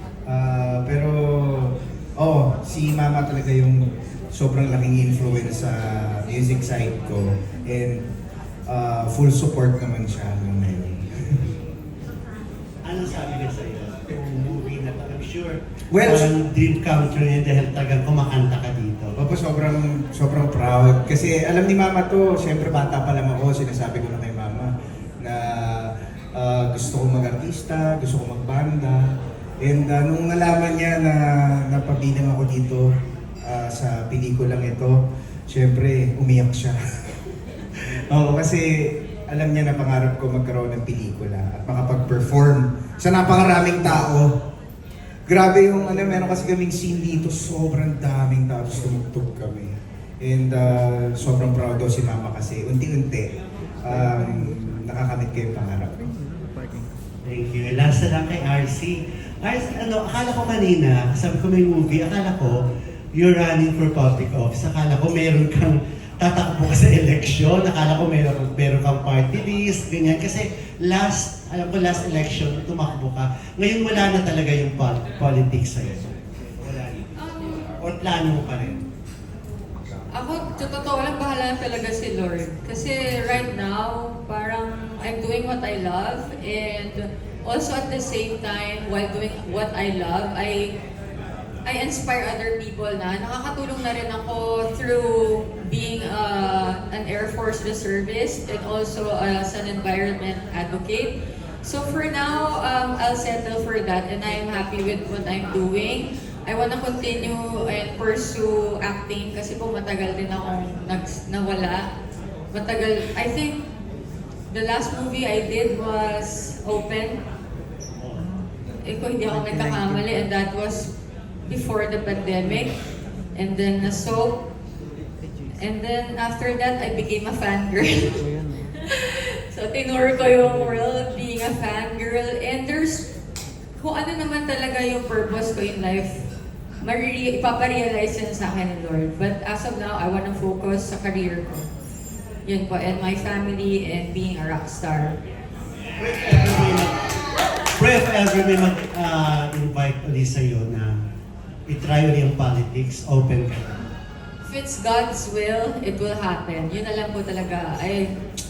Ah, pero, oh, si Mama talaga yung sobrang laking influence sa music side ko. And ah, full support naman siya hanggang ngayon. Anong sabi niya sa'yo? Yung movie na I'm sure Well, parang dream come true niya dahil talagang kumakanta ka dito. Opo, sobrang, sobrang proud. Kasi alam ni Mama to, siyempre bata pa lang ako, sinasabi ko na kay Mama na ah, gusto ko mag-artista, gusto ko magbanda. And ah, nung nalaman niya na napabilang ako dito ah, sa pelikulang ito, siyempre umiyak siya. Oo, kasi alam niya na pangarap ko magkaroon ng pelikula at makapag-perform sa napakaraming tao. Grabe yung ano, meron kasi kaming scene dito, sobrang daming tao, tapos tumugtog kami. And uh, sobrang proud daw si Mama kasi unti-unti um, nakakamit yung pangarap. Thank you. Last na lang kay RC. RC, ano, akala ko kanina, sabi ko may movie, akala ko you're running for public office. Akala ko meron kang tatakbo ka sa eleksyon. Akala ko meron, meron kang party list, ganyan. Kasi last, alam ko last election, tumakbo ka. Ngayon wala na talaga yung pol- politics sa'yo. Wala na. Um, Or plano mo pa rin? Ako, sa totoo lang, bahala talaga si Lord. Kasi right now, parang I'm doing what I love and also at the same time, while doing what I love, I I inspire other people na nakakatulong na rin ako through being uh, an Air Force reservist and also as an environment advocate. So for now, um, I'll settle for that and I'm happy with what I'm doing. I wanna continue and pursue acting kasi po matagal din akong nags- nawala. Matagal, I think the last movie I did was Open. Eh kung hindi ako nagkakamali and that was before the pandemic. And then na soap. And then after that, I became a fangirl. so tinuro ko yung world being a fangirl. And there's, kung ano naman talaga yung purpose ko in life, mariri, ipaparealize yun sa akin ni Lord. But as of now, I want to focus sa career ko. Yun po, and my family and being a rock star. Pre, if ever may mag-invite ulit sa'yo na itry ulit yung politics, open ka. If it's God's will, it will happen. Yun na lang po talaga. I